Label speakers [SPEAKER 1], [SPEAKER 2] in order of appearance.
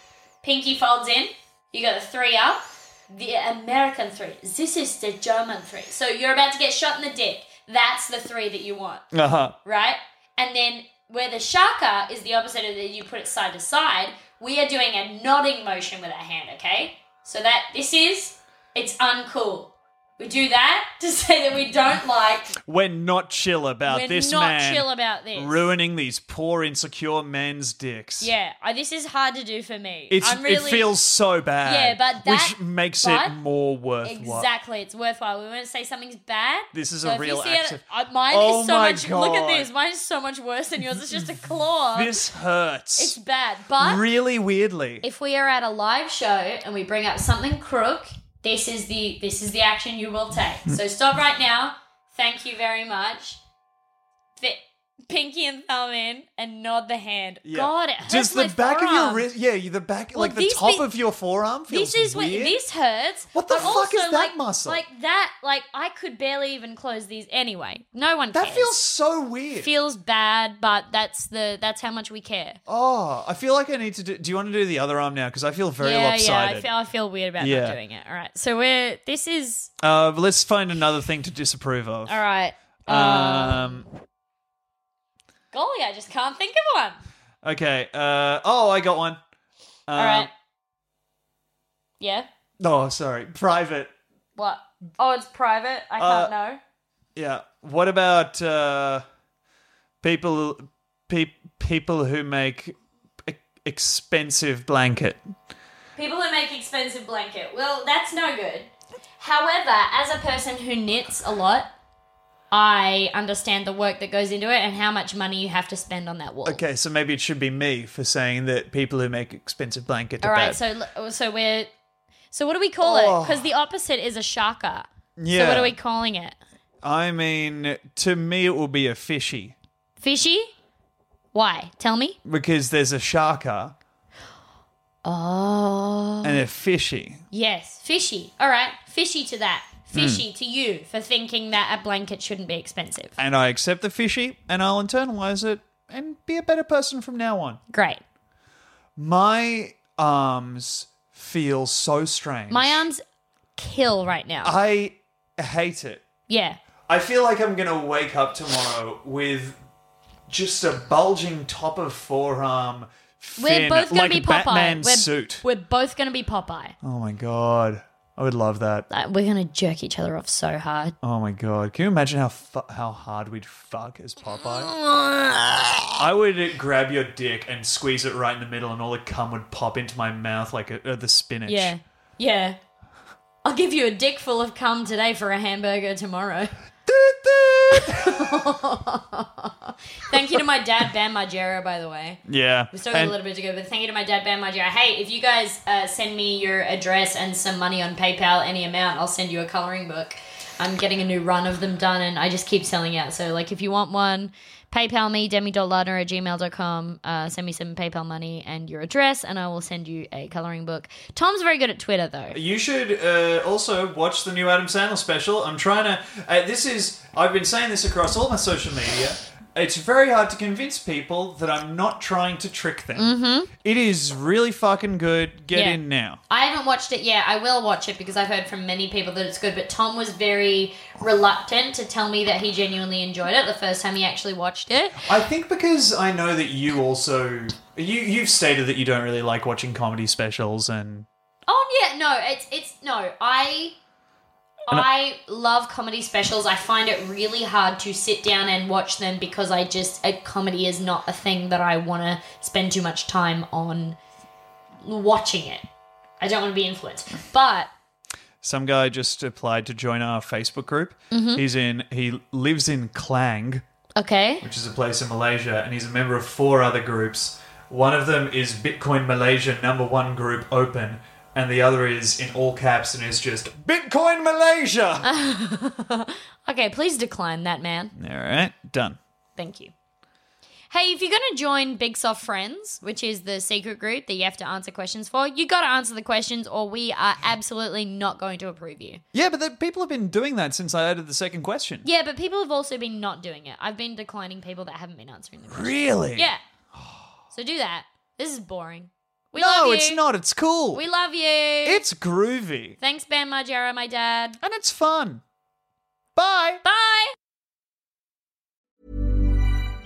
[SPEAKER 1] pinky folds in. You got the three up. The American three. This is the German three. So you're about to get shot in the dick. That's the three that you want
[SPEAKER 2] uh huh.
[SPEAKER 1] right? And then where the shaka is the opposite of that, you put it side to side. We are doing a nodding motion with our hand, okay? So that this is it's uncool. We do that to say that we don't like.
[SPEAKER 2] We're not chill about
[SPEAKER 1] We're
[SPEAKER 2] this
[SPEAKER 1] not
[SPEAKER 2] man
[SPEAKER 1] chill about this.
[SPEAKER 2] ruining these poor insecure men's dicks.
[SPEAKER 1] Yeah, I, this is hard to do for me.
[SPEAKER 2] It's,
[SPEAKER 1] I'm really,
[SPEAKER 2] it feels so bad.
[SPEAKER 1] Yeah, but that-
[SPEAKER 2] which makes
[SPEAKER 1] but-
[SPEAKER 2] it more worthwhile.
[SPEAKER 1] exactly. It's worthwhile. We want to say something's bad.
[SPEAKER 2] This is
[SPEAKER 1] so
[SPEAKER 2] a
[SPEAKER 1] if you
[SPEAKER 2] real
[SPEAKER 1] see it-
[SPEAKER 2] act of-
[SPEAKER 1] uh, mine
[SPEAKER 2] Oh
[SPEAKER 1] is so
[SPEAKER 2] my
[SPEAKER 1] much. Look at
[SPEAKER 2] God.
[SPEAKER 1] this. Mine is so much worse than yours. It's just a claw.
[SPEAKER 2] This hurts.
[SPEAKER 1] it's bad, but
[SPEAKER 2] really weirdly.
[SPEAKER 1] if we are at a live show and we bring up something crook, this is the this is the action you will take.
[SPEAKER 2] Hmm.
[SPEAKER 1] So stop right now. Thank you very much. Fi- Pinky and thumb in and nod the hand.
[SPEAKER 2] Yeah.
[SPEAKER 1] God, it hurts
[SPEAKER 2] Does the
[SPEAKER 1] my
[SPEAKER 2] back of your
[SPEAKER 1] forearm.
[SPEAKER 2] wrist? Yeah, you- the back,
[SPEAKER 1] Well,
[SPEAKER 2] like the
[SPEAKER 1] these
[SPEAKER 2] top
[SPEAKER 1] bit-
[SPEAKER 2] of your forearm feels
[SPEAKER 1] This is what
[SPEAKER 2] weird.
[SPEAKER 1] this hurts.
[SPEAKER 2] What the
[SPEAKER 1] but
[SPEAKER 2] fuck is
[SPEAKER 1] also,
[SPEAKER 2] that
[SPEAKER 1] like,
[SPEAKER 2] muscle?
[SPEAKER 1] Like that, like I could barely even close these. Anyway, no one
[SPEAKER 2] that
[SPEAKER 1] cares.
[SPEAKER 2] feels so weird.
[SPEAKER 1] feels bad, but that's the that's how much we care.
[SPEAKER 2] oh, I feel like I need to do. Do you want to do the other arm now? Because I feel very
[SPEAKER 1] yeah,
[SPEAKER 2] lopsided.
[SPEAKER 1] yeah. I feel I feel weird about
[SPEAKER 2] Yeah.
[SPEAKER 1] not doing it. All right, so we're this is
[SPEAKER 2] Uh, but let's find another thing to disapprove of.
[SPEAKER 1] all right. Uh,
[SPEAKER 2] Um.
[SPEAKER 1] Golly, I just can't think of one.
[SPEAKER 2] Okay. Uh. Oh, I got one. uh,
[SPEAKER 1] All right. Yeah.
[SPEAKER 2] Oh, sorry. Private.
[SPEAKER 1] What? Oh, it's private. I
[SPEAKER 2] Uh,
[SPEAKER 1] can't know.
[SPEAKER 2] Yeah. What about uh, people? Pe- people who make e- expensive blanket.
[SPEAKER 1] People who make expensive blanket. Well, that's no good. However, as a person who knits a lot, I understand the work that goes into it and how much money you have to spend on that wool.
[SPEAKER 2] Okay, so maybe it should be me for saying that people who make expensive blanket.
[SPEAKER 1] All
[SPEAKER 2] are
[SPEAKER 1] right.
[SPEAKER 2] bad. Oh.
[SPEAKER 1] So l- so we're so what do we call it? Because the opposite is a shaka.
[SPEAKER 2] yeah.
[SPEAKER 1] So what are we calling it?
[SPEAKER 2] I mean, to me, it will be a fishy
[SPEAKER 1] Fishy. Why? Tell me.
[SPEAKER 2] because there's a sharker
[SPEAKER 1] Oh.
[SPEAKER 2] and a fishy.
[SPEAKER 1] Yes, fishy. All right, fishy to that. Fishy to you for thinking that a blanket shouldn't be expensive.
[SPEAKER 2] and I accept the fishy and I'll internalize it and be a better person from now on.
[SPEAKER 1] Great.
[SPEAKER 2] My arms feel so strange.
[SPEAKER 1] My arms kill right now.
[SPEAKER 2] I hate it.
[SPEAKER 1] yeah.
[SPEAKER 2] I feel like I'm going to wake up tomorrow with just a bulging top of forearm.
[SPEAKER 1] We're
[SPEAKER 2] Fin,
[SPEAKER 1] both gonna
[SPEAKER 2] like
[SPEAKER 1] be Popeye.
[SPEAKER 2] Batman
[SPEAKER 1] we're,
[SPEAKER 2] suit.
[SPEAKER 1] We're both gonna be Popeye.
[SPEAKER 2] Oh my god. I would love that.
[SPEAKER 1] Like, we're gonna jerk each other off so hard.
[SPEAKER 2] Oh my god. Can you imagine how fu- how hard we'd fuck as Popeye? I would grab your dick and squeeze it right in the middle and all the cum would pop into my mouth like a, uh, the spinach.
[SPEAKER 1] Yeah. Yeah. I'll give you a dick full of cum today for a hamburger tomorrow. Thank you to my dad, Bam Margera, by the way.
[SPEAKER 2] Yeah.
[SPEAKER 1] We still got a little bit to go, but thank you to my dad, Bam Margera. Hey, if you guys uh, send me your address and some money on PayPal, any amount, I'll send you a coloring book. I'm getting a new run of them done, and I just keep selling out. So, like, if you want one, PayPal me, demi.lardner at gmail.com. Uh, send me some PayPal money and your address, and I will send you a coloring book. Tom's very good at Twitter, though.
[SPEAKER 2] You should uh, also watch the new Adam Sandler special. I'm trying to. Uh, this is. I've been saying this across all my social media. It's very hard to convince people that I'm not trying to trick them. Mm-hmm. is really fucking good. Get
[SPEAKER 1] Yeah.
[SPEAKER 2] in now.
[SPEAKER 1] I haven't watched it yet. I will watch it because I've heard from many people that it's good, but Tom was very reluctant to tell me that he genuinely enjoyed it the first time he actually watched it.
[SPEAKER 2] I think because I know that you also you you've stated that you don't really like watching comedy specials and
[SPEAKER 1] Oh yeah, no, it's it's no. I I love comedy specials. I find it really hard to sit down and watch them because I just a comedy is not a thing that I want to spend too much time on watching it. I don't want to be influenced. But
[SPEAKER 2] some guy just applied to join our Facebook group.
[SPEAKER 1] Mm-hmm.
[SPEAKER 2] He's in he lives in Klang,
[SPEAKER 1] okay.
[SPEAKER 2] which is a place in Malaysia, and he's a member of four other groups. One of them is Bitcoin Malaysia number one group open, and the other is in all caps and is just Bitcoin Malaysia.
[SPEAKER 1] Okay, please decline that man.
[SPEAKER 2] all right, done.
[SPEAKER 1] Thank you. Hey, if you're going to join Big Soft Friends, which is the secret group that you have to answer questions for, you got to answer the questions or we are absolutely not going to approve you.
[SPEAKER 2] Yeah, but the, people have been doing that since I added the second question.
[SPEAKER 1] Yeah, but people have also been not doing it. I've been declining people that haven't been answering the questions.
[SPEAKER 2] Really?
[SPEAKER 1] Yeah. So do that. This is boring. We love
[SPEAKER 2] No,
[SPEAKER 1] you.
[SPEAKER 2] it's not. It's cool.
[SPEAKER 1] We love you.
[SPEAKER 2] It's groovy
[SPEAKER 1] Thanks, Ben Margera, my dad.
[SPEAKER 2] and it's fun. Bye.
[SPEAKER 1] Bye.